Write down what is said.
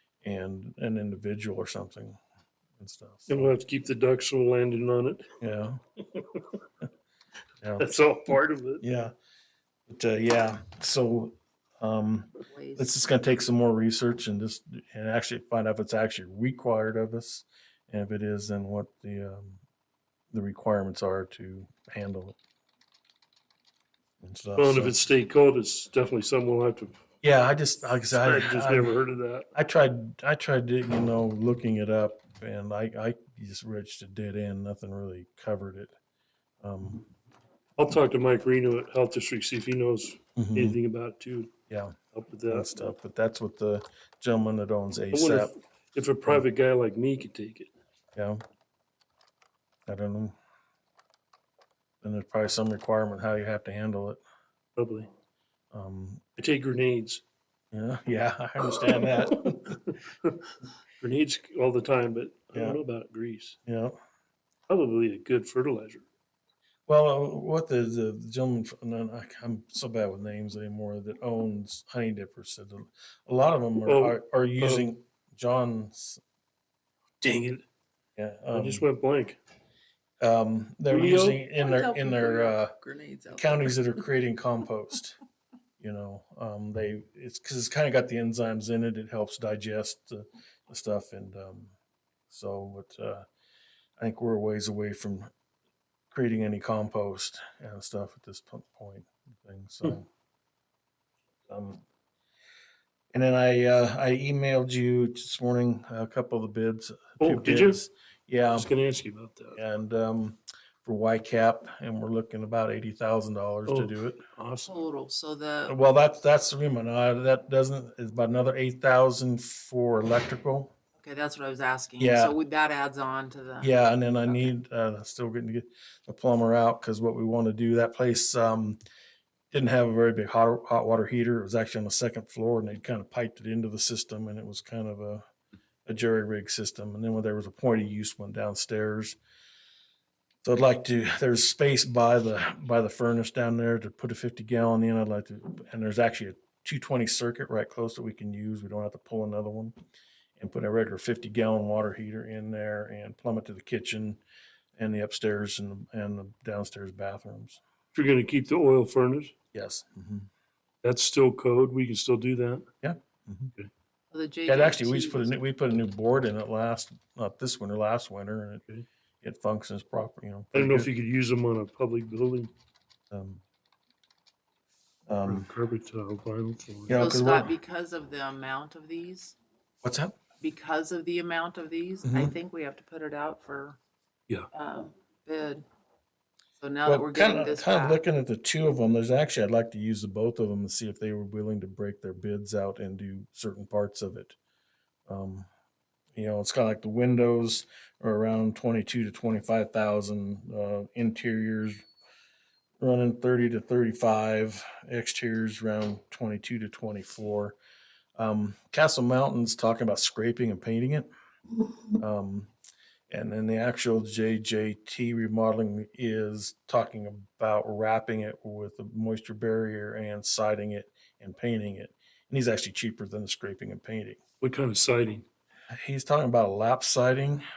and an individual or something and stuff. And we'll have to keep the ducks from landing on it. Yeah. yeah. That's all part of it. Yeah. But uh, yeah, so um, it's just going to take some more research and just and actually find out if it's actually required of us, and if it is, then what the um, the requirements are to handle it. And stuff. Well, and if so- it's state code, it's definitely something we'll have to. yeah, I just like I said, I, I just I- never heard of that. I tried I tried to, you know looking it up and I I just reached a dead end. Nothing really covered it. Um, I'll talk to Mike Reno at Health District, see if he knows mhm, anything about it too. Yeah. Help with and that. stuff. But that's what the gentleman that owns uh, I wonder ASAP. if, if a private guy like me could take it. Yeah. I don't know. And there's probably some requirement how you have to handle it. Probably. Um, I take grenades. yeah, yeah, I understand that. grenades all the time, but I Yeah. don't know about grease. Yeah. Probably a good fertilizer. Well, uh, what the, the gentleman, fr- no, no, I- I'm so bad with names anymore, that owns Honey Dipper said that a lot of them are, Oh, are, are using John's. Dang it. Yeah, I um, just went blank. um, they're Rio? using in their in their uh, Grenades out. counties that are creating compost. You know, um, they it's because it's kind of got the enzymes in it. It helps digest the, the stuff, and um, so but uh, I think we're a ways away from creating any compost and stuff at this po- point. and Things Hmm. so. um, and then I uh, I emailed you this morning a couple of the bids. Oh, two did you? bids. Yeah I was going to ask you about that. and um, for YCAP, and we're looking about eighty thousand dollars Oh. to do it. Awesome. Total, so the, Well, that's that's the remit. Uh, that doesn't is about another eight thousand for electrical. okay, that's what I was asking. Uh, Yeah. So would that adds on to the. Yeah, and then I Okay. need uh, still getting to get the plumber out because what we want to do that place um, didn't have a very big hot hot water heater. It was actually on the second floor, and they'd kind of piped it into the system, and it was kind of a a jury rig system. And then when there was a point of use one downstairs. So I'd like to. There's space by the by the furnace down there to put a 50 gallon in. I'd like to, and there's actually a 220 circuit right close that we can use. We don't have to pull another one and put a regular 50 gallon water heater in there and plumb it to the kitchen and the upstairs and, the- and the downstairs bathrooms. If you're going to keep the oil furnace, Yes. that's still code. We can still do that. The JJT. And actually, we just put a new, we put a new board in it last, not this winter, last winter, and it, Okay. it functions proper, you know. I pretty don't know if good. you could use them on a public building Um, or um, carpet tile, vinyl flooring. Yeah. know, So 'cause we're- Scott, because of the amount of these, what's that? because of the amount of these, I Mhm. think we have to put it out for. Yeah. um, Bid. So now that Well, we're kind getting of, this kind of back, looking at the two of them, there's actually, I'd like to use the both of them and see if they were willing to break their bids out and do certain parts of it. Um, you know, it's kind of like the windows are around twenty-two to twenty-five thousand, uh, interiors running thirty to thirty-five, exteriors around twenty-two to twenty-four. Um, Castle Mountain's talking about scraping and painting it. Um, and then the actual JJT remodeling is talking about wrapping it with a moisture barrier and siding it and painting it. And he's actually cheaper than the scraping and painting. What kind of siding? He's talking about a lap siding.